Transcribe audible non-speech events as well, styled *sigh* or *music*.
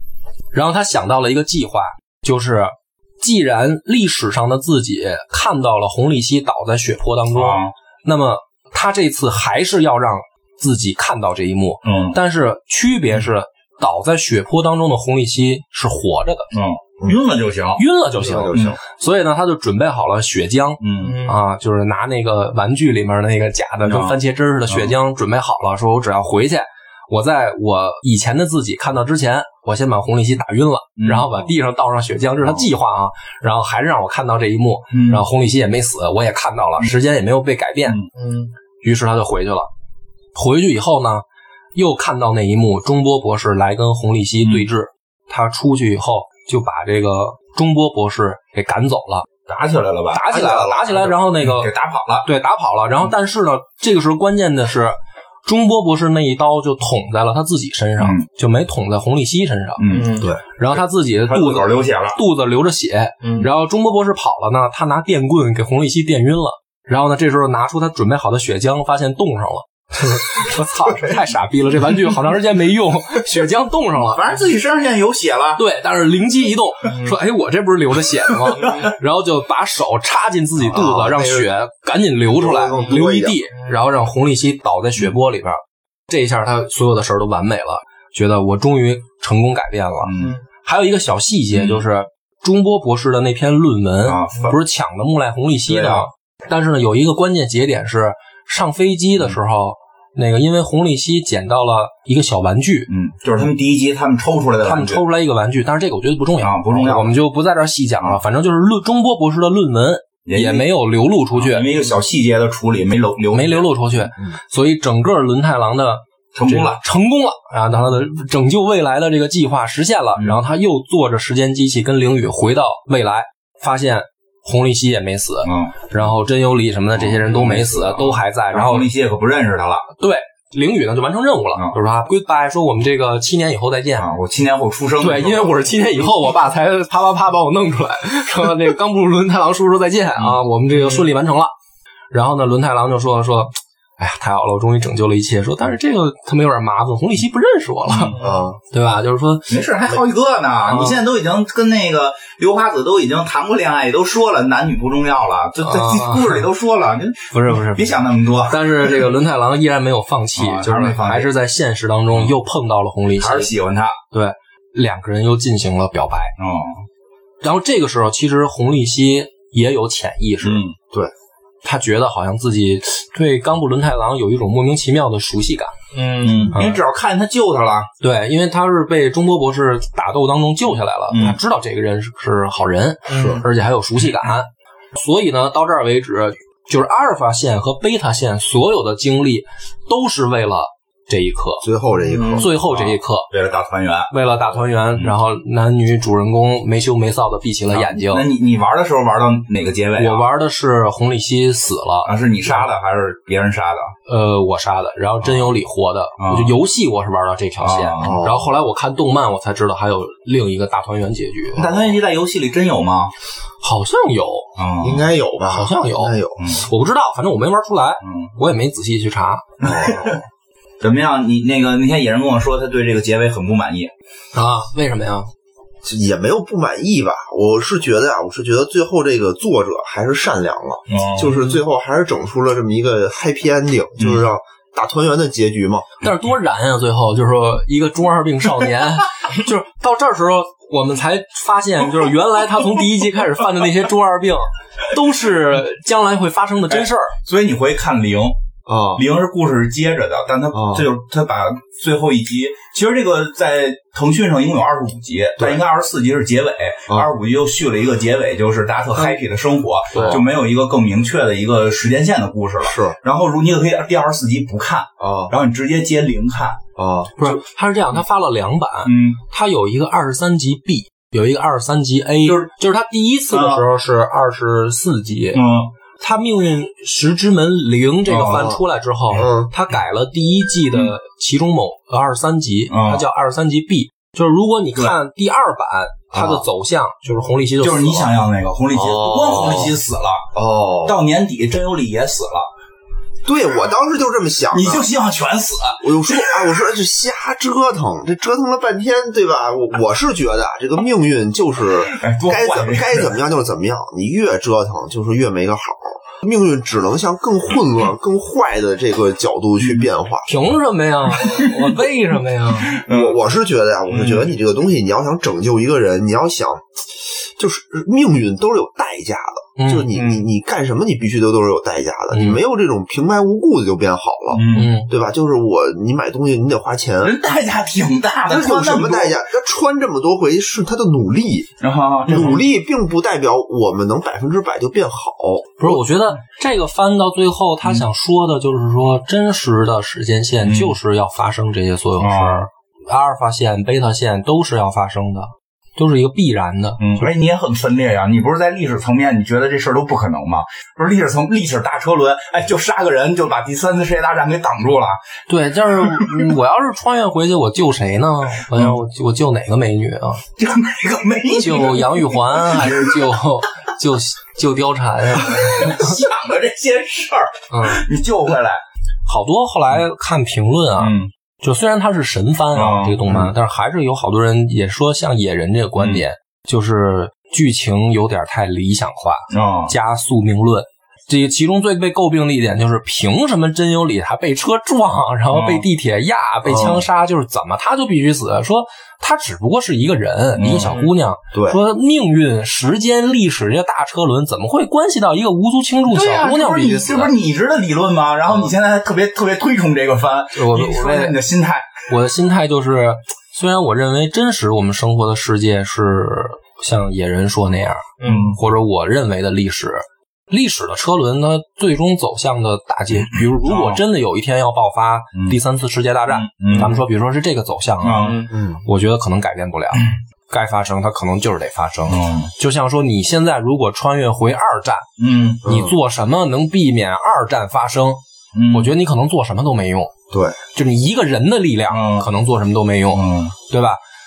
然后他想到了一个计划，就是既然历史上的自己看到了红利希倒在血泊当中，啊，那么他这次还是要让自己看到这一幕，嗯但是区别是倒在血泊当中的红利希是活着的，嗯，晕了就行，晕了就行。就行。所以呢，他就准备好了血浆，嗯嗯，啊，就是拿那个玩具里面那个假的跟嗯番茄汁似的血浆准备好了，说我只要回去，我在我以前的自己看到之前，我先把红利希打晕了，嗯哦然后把地上倒上血浆，这是他计划啊，然后还是让我看到这一幕，嗯，然后红利希也没死，我也看到了，时间也没有被改变，嗯于是他就回去了。回去以后呢，又看到那一幕，中波博士来跟红利希嗯对峙，他出去以后就把这个中波博士给赶走了，打起来了吧？打起来了，打起来，然后那个给打跑了，对，打跑了。嗯然后，但是呢，这个时候关键的是，中波博士那一刀就捅在了他自己身上，嗯就没捅在红利希身上。嗯，嗯，对然后他自己的他肚肚子子口流血了，肚子流着血。嗯然后中波博士跑了呢，他拿电棍给红利希电晕了。然后呢，这时候拿出他准备好的血浆，发现冻上了。 *laughs* 我操，这太傻逼了！这玩具好长时间没用，血浆冻上了。反正自己身上现在有血了， *laughs* 对，但是灵机一动，嗯说：“哎，我这不是流着血呢 *laughs* 吗？”然后就把手插进自己肚啊子，让那个血赶紧流出来流得更，多流一一点嗯地，然后让红利希倒在血泊里边。这一下，他所有的事儿都完美了，觉得我终于成功改变了。嗯还有一个小细节嗯就是，中波博士的那篇论文啊，不是抢的木赖红利希对的啊，但是呢，有一个关键节点是上飞机的时候，那个因为红利希捡到了一个小玩具，嗯，就是他们第一集他们抽出来的他们感觉，抽出来一个玩具，但是这个我觉得不重要，啊不重要啊我们就不在这儿细讲了。反正就是论中波博士的论文也也没有流露出去因，为一个小细节的处理没流啊流没流露出去，所以整个轮太郎的嗯成功了，，成功了啊！他的拯救未来的这个计划实现了，嗯然后他又坐着时间机器跟凌雨回到未来，发现红利希也没死，嗯，然后真由里什么的这些人都没死，都还在，然然后后那些可不认识他了对。凌雨呢就完成任务了嗯，就是说啊 goodbye，说我们这个七年以后再见。啊，我七年后出生，对，因为我是七年以后，我爸才啪啪啪把我弄出来，说那个冈部伦太郎叔叔再见啊，我们这个顺利完成了。然后呢，伦太郎就说说，哎呀，太好了，我终于拯救了一切。说，但是这个他们有点麻烦，红利希不认识我嗯了，啊，对吧？就 *laughs* 是说，没事，还好几个啊呢。你现在都已经跟那个刘华子都已经谈过恋爱，也都说了男女不重要了，这这啊故事里都说 *laughs* 了，您不是不是，别想那 *laughs* 么多，但是这个伦太郎依然没有放弃，啊 *laughs* 就还是是没放弃嗯还是在现实当中又碰到了红利希还，是喜欢他。对，两个人又进行了表白。嗯然后这个时候，其实红利希也有潜意识，嗯他觉得好像自己对冈部伦太郎有一种莫名其妙的熟悉感。嗯嗯，因为只要看见他救他了，对，因为他是被中波博士打斗当中救下来了，嗯他知道这个人是是好人，嗯是而且还有熟悉感，所以呢，到这儿为止，就是阿尔法线和贝塔线所有的经历都是为了这一刻，最后这一刻，嗯最后这一刻，为了大团圆。为了大团嗯圆，然后男女主人公没羞没臊的闭起了眼睛。啊那你你玩的时候玩到哪个结尾啊？我玩的是红利希死了，啊，是你杀的还是别人杀的？呃，我杀的，然后真有理活的。啊我就游戏我是玩到这条线，啊哦然后后来我看动漫，我才知道还有另一个大团圆结局，大团圆结局在游戏里真有吗？好像有，啊，应该有吧？好像有嗯应该有。我不知道，反正我没玩出来，嗯，我也没仔细去查怎么样？你那个那天野人跟我说，他对这个结尾很不满意。啊，为什么呀？就也没有不满意吧。我是觉得啊，我是觉得最后这个作者还是善良哦了，哦嗯就是最后还是整出了这么一个 happy ending，就是让大团圆的结局嘛。但是多燃啊！最后就是说一个中二病少 *laughs* 年，就是到这儿时候，我们才 *laughs* 发现，就是原来他从第一集开始犯的那些中二病，都是将来会发生的真事儿。所以你回去看零，啊，零是故事是接着的，但他哦这就是他把最后一集，其实这个在腾讯上一共有二十五集，但应该二十四集是结尾，哦二十五集又续了一个结尾，就是大家特 happy 的生活，对就没有一个更明确的一个时间线的故事了。是然后如你也可以第二十四集不看，啊然后你直接接零看，啊不是，他是这样，他发了两版，嗯，他有一个二十三集 B，有一个二十三集 A，就是就是他第一次的时候是二十四集，嗯，他命运石之门零这个番出来之哦后，嗯他改了第一季的其中某二十三集，嗯它叫二十三集 B。就是如果你看第二版，它的走向就是红利希就就是你死了想要那个红利奇，哦不光红利奇死了，哦，到年底真有理也死了，对我当时就这么想的，你就希望全死。我就说啊，我说就瞎折腾，这折腾了半天，对吧？我我是觉得啊，这个命运就是哎多该怎换么人该怎么样就是怎么样，你越折腾就是越没个好，命运只能向更混乱、更坏的这个角度去变化。凭什么呀？我为什 *laughs* 么呀？嗯我我是觉得呀、我是觉得你这个东西，你要想拯救一个人，你要想，就是命运都是有代价的，嗯就是你你你干什么，你必须都都是有代价的，嗯你没有这种平白无故的就变好了，嗯，嗯，对吧？就是我你买东西你得花钱，人代价挺大的，但是有什么代价？他穿这么多回是他的努力，然后嗯这努力并不代表我们能百分之百就变好。不是，我觉得这个翻到最后，他想说的就是说，真实的时间线嗯就是要发生这些所有事儿，阿尔法线、贝塔线都是要发生的，都是一个必然的。嗯，哎，你也很分裂呀、你不是在历史层面，你觉得这事儿都不可能吗？不是历史层历史大车轮，哎，就杀个人就把第三次世界大战给挡住了。对，就是嗯我要是穿越回去，我救谁呢？我要嗯我我救哪个美女啊？这个哪个没你救杨玉环啊还是救救救貂蝉呀？想的这些事儿，嗯，你救回来？好多后来看评论啊，嗯就虽然它是神番啊、嗯嗯这个动漫，但是还是有好多人也说像野人这个观点，就是剧情有点太理想化，哦，加宿命论。这个其中最被诟病的一点就是，凭什么真有理他被车撞，嗯然后被地铁压，被枪杀，就是怎么他就必须死？说他只不过是一个人，嗯一个小姑娘。对说命运、时间、历史这些大车轮，怎么会关系到一个无足轻重对呀、小这姑娘不是必须你死这？不是你一直的理论吗？然后你现在还特别特别推崇这个番，我我你说一下你的心态。我的心态就是，虽然我认为真实我们生活的世界是像野人说那样，嗯或者我认为的历史，历史的车轮它最终走向的大结局，比如如果真的有一天要爆发哦嗯第三次世界大战，嗯嗯咱们说，比如说是这个走向啊，啊嗯，我觉得可能改变不了，该发生它可能就是得发生。嗯就像说你现在如果穿越回二战，嗯嗯你做什么能避免二战发生？嗯，我觉得你可能做什么都没用，对，就你一个人的力量嗯可能做什么都没用。嗯对吧？